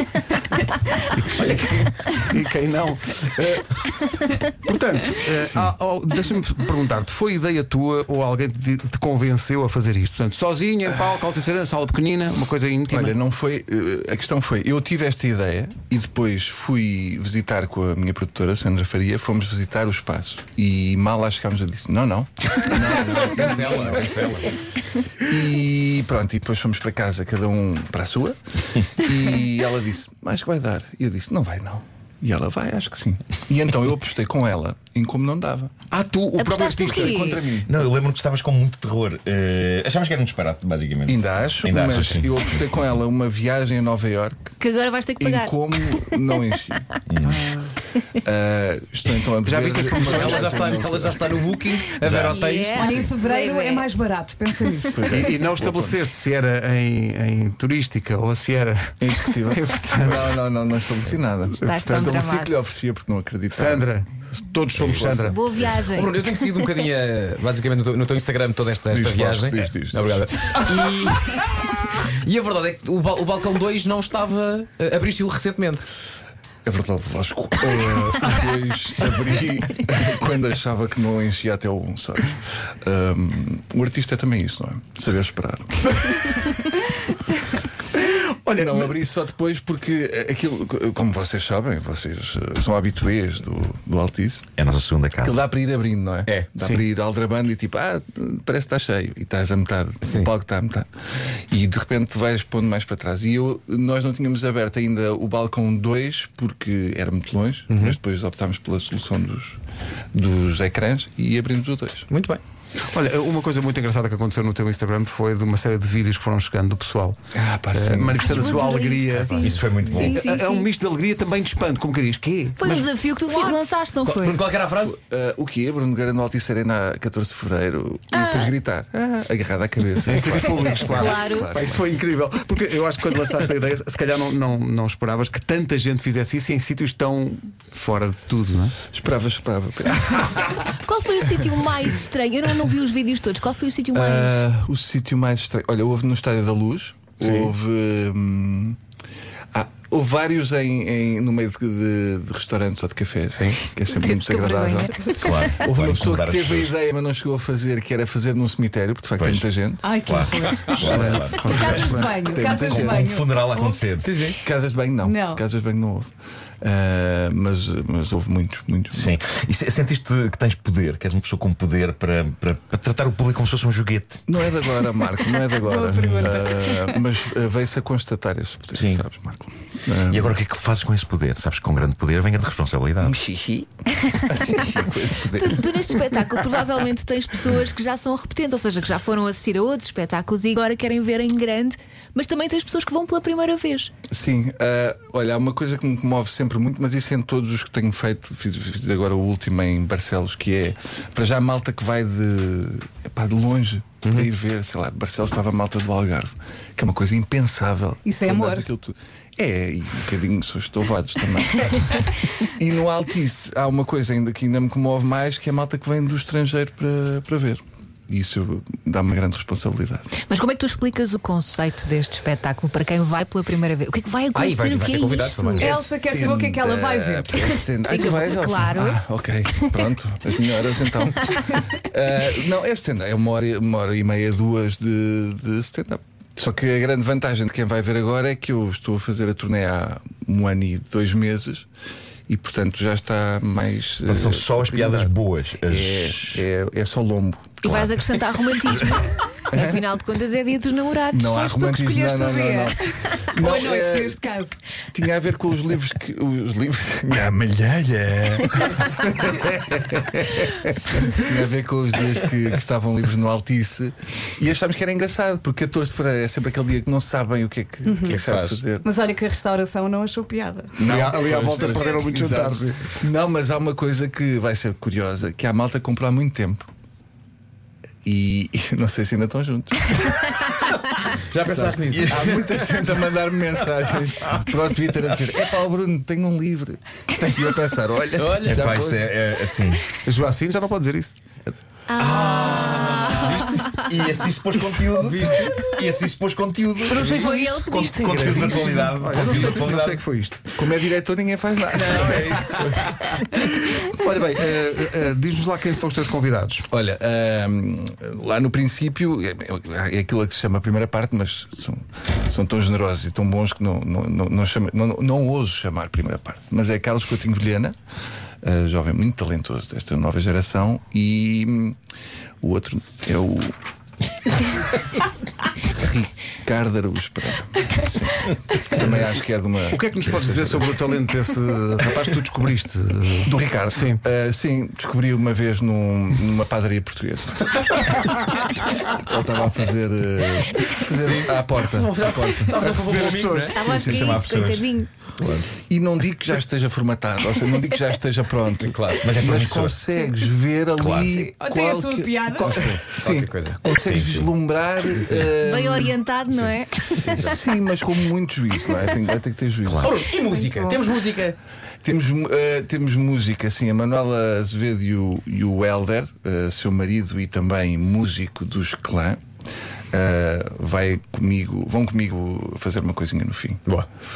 Olha que- E quem não? Eh, portanto, eh, há- há- deixa-me perguntar-te: foi ideia tua ou alguém te, te convenceu a fazer isto? Portanto, sozinho, em palco, Alticeiran, sala pequenina, uma coisa íntima. Olha, não foi. eh, A questão foi, eu tive esta ideia e depois fui visitar com a minha produtora, Sandra Faria, fomos visitar o espaço. E mal lá chegámos, eu disse: não, não. Cancela, cancela. E pronto, e depois fomos para casa, cada um para a sua. E ela disse: Acho que vai dar. E eu disse: Não vai, não. E ela vai, acho que sim. E então eu apostei com ela em como não dava. ah, tu, o próprio Apostaste o artista. quê? Contra mim. Não, eu lembro que estavas com muito terror. Eh, achavas que era um disparate, basicamente. Ainda acho, Ainda mas achas, sim. eu apostei com ela uma viagem a Nova Iorque Que agora vais ter que em pagar. como não enchi. Ah, estou então a Já beber- viste as promoções? Ela já está, ela já no booking, a ver hotéis. Yeah. Olha, em fevereiro Bebê. é mais barato, pensa nisso. E, e não estabeleceste se era em, em turística ou se era. É indiscutível. não, não, não, não estabeleci nada. é Estás tão estabeleci tramado. que lhe oferecia porque não acredito. Sandra, todos somos Sandra. Boa viagem. Oh, Bruno, eu tenho seguido um bocadinho, eh, basicamente, no teu, no teu Instagram toda esta, esta Diz, viagem. Vasco, diz, diz, diz. Obrigado. E, e a verdade é que o, Bal- o Balcão 2 não estava. eh, abriu-se-o recentemente. É verdade, Vasco. Eh, depois abri quando achava que não enchia até o um, sabes? Ahm, o artista é também isso, não é? Saber esperar. Olha, não abri só depois porque eh, aquilo, como vocês sabem, vocês eh, são habituês do, do Altice. É a nossa segunda casa. Aquilo dá para ir abrindo, não é? É, Dá sim. para ir aldrabando e tipo, ah, parece que está cheio. E estás a metade. Sim. O palco está a metade. E de repente vais pondo mais para trás. E eu, nós não tínhamos aberto ainda o balcão 2 porque era muito longe, Uhum. mas depois optámos pela solução dos, dos ecrãs e abrimos o 2. Muito bem. Olha, uma coisa muito engraçada que aconteceu no teu Instagram foi de uma série de vídeos que foram chegando do pessoal. Ah, pá, eh, sim. manifestando a Ai, eu sua adorei alegria. isso, Pá, sim. Isso foi muito bom. Sim, É é um misto de alegria e também de espanto, como que diz? Quê? Foi um desafio que tu lançaste, não foi? Bruno, qual que era a frase? Ah, o que é? Bruno Nogueira no Altice Arena a 14 de Fevereiro e depois gritar, ah, agarrado à cabeça. Em sítios públicos, claro. Claro. Pá, isso foi incrível. Porque eu acho que quando lançaste a ideia, se calhar não, não, não esperavas que tanta gente fizesse isso em sítios tão fora de tudo, não é? Esperava, esperava. Qual foi o sítio mais estranho? Eu não, não vi os vídeos todos. Qual foi o sítio mais. Ah, o sítio mais estranho. Olha, houve no Estádio da Luz, houve. hum, ah, houve vários em, em- no meio de, de- de restaurantes ou de cafés, Sim. que é sempre muito Que desagradável. Claro. Houve Claro, uma pessoa incomodar que as teve a pessoas. ideia, mas não chegou a fazer, que era fazer num cemitério, porque de facto Pois. tem muita gente. Ai, que horror. Claro, claro. Casas de banho, Tem casas de muita Com um banho. funeral a acontecer. Sim, sim. Casas de banho não. Não. Casas de banho não houve. Ah, mas, mas houve muitos, muitos. E se- sentiste que tens poder, que és uma pessoa com poder para, para- para tratar o público como se fosse um joguete. Não é de agora, Marco, não é de agora. Ah, mas ah, veio-se a constatar esse poder, Sim. sabes, Marco? E agora o que é que fazes com esse poder? Sabes que com grande poder vem grande responsabilidade. Hum. xixi. xixi com esse poder. Tu, tu neste espetáculo provavelmente tens pessoas que já são repetentes, ou seja, que já foram assistir a outros espetáculos e agora querem ver em grande, mas também tens pessoas que vão pela primeira vez. Sim, ah, olha, há uma coisa que me comove sempre muito, mas isso é em todos os que tenho feito, fiz, fiz agora o último em Barcelos, que é para já a malta que vai de, epá, de longe para ir ver, sei lá, de Barcelos estava a malta do Algarve, que é uma coisa impensável. Isso é Quando amor. dás aquilo tudo. É, e um bocadinho sou estovados também. e no Altice há uma coisa ainda que ainda me comove mais, que é a malta que vem do estrangeiro para, para ver. E isso dá-me uma grande responsabilidade. Mas como é que tu explicas o conceito deste espetáculo para quem vai pela primeira vez? O que é que vai vai- acontecer? o vais que ter é convidados isto? também. Elsa quer saber o que é que ela vai ver. Ah, tu vais, Elsa? Claro. Ah, ok, pronto, as melhoras então. Ah, não, é stand é uma hora, uma hora e meia, duas de, de stand-up. Só que a grande vantagem de quem vai ver agora é que eu estou a fazer a turnê há um ano e dois meses e, portanto, já está mais. Portanto, São eh, só as piadas boas. As... é, é, é só lombo. E vais acrescentar romantismo. Afinal de contas, é dia dos namorados. Não há Foste tu que romantismo, escolheste não, o não, não, dia. não. Ou Não, a noite, é, neste caso. Tinha a ver com os livros que. Os livros. Na malheia! tinha a ver com os dias que, que estavam livres no Altice e achámos que era engraçado, porque 14 de fevereiro é sempre aquele dia que não sabem o que é que, o que, é que se há de faz? fazer. Mas olha que a restauração não achou piada. Não, Ali à- ali à pois, volta pois. perderam muitos Exato. jantares. Não, mas há uma coisa que vai ser curiosa: que a malta comprou há muito tempo. E, e não sei se ainda estão juntos. Já pensaste nisso? Há muita gente a mandar -me mensagens para o Twitter a dizer: Epá, o Bruno, tenho um livre. Tenho que eu a pensar: olha, Olha, já Epá, foste. isto é, é assim. Joacim já não pode dizer isso. E assim se pôs conteúdo. E assim se pôs conteúdo. Foi ele que Conte- Conteúdo da qualidade. Olha, não, sei, não Conteúdo da sei qualidade. que foi isto. Como é diretor, ninguém faz nada. é Olha bem, eh, eh, eh, diz-nos lá quem são os teus convidados. Olha, ahm, lá no princípio, é, é aquilo que se chama a primeira parte, mas são, são tão generosos e tão bons que não, não, não, não, chama- não- não ouso chamar primeira parte. Mas é Carlos Coutinho Vilhena, ah, jovem muito talentoso desta nova geração, e hum, o outro é o. Ricardo Araújo Pereira. Sim. Que Também acho que é de uma. O que é que nos podes dizer sobre o talento desse rapaz que tu descobriste? Do Ricardo? Sim. Ah, sim, descobri uma vez num- numa padaria portuguesa. Ele estava a fazer. ah, fazer à porta. à porta. Estavas a favor do amigo, não é? Estava aos sim, chamar gritos, pessoas. Tá coitadinho. E não digo que já esteja formatado, ou seja, não digo que já esteja pronto. Claro, mas, mas é promissor. consegues ver ali. Claro. Sim. Ou tem a sua piada. Sim, Qualquer coisa. consegues Sim, sim. vislumbrar. ah, Bem orientado, não é? sim, mas com muito juízo, não é? Tem, vai ter que ter juízo. Oh, Bruno, e música? bom. Temos música. Temos, mu- eh, temos música, sim. A Manuela Azevedo e o, e o Helder, eh, seu marido e também músico dos clã, eh, vai comigo, vão comigo fazer uma coisinha no fim. Boa.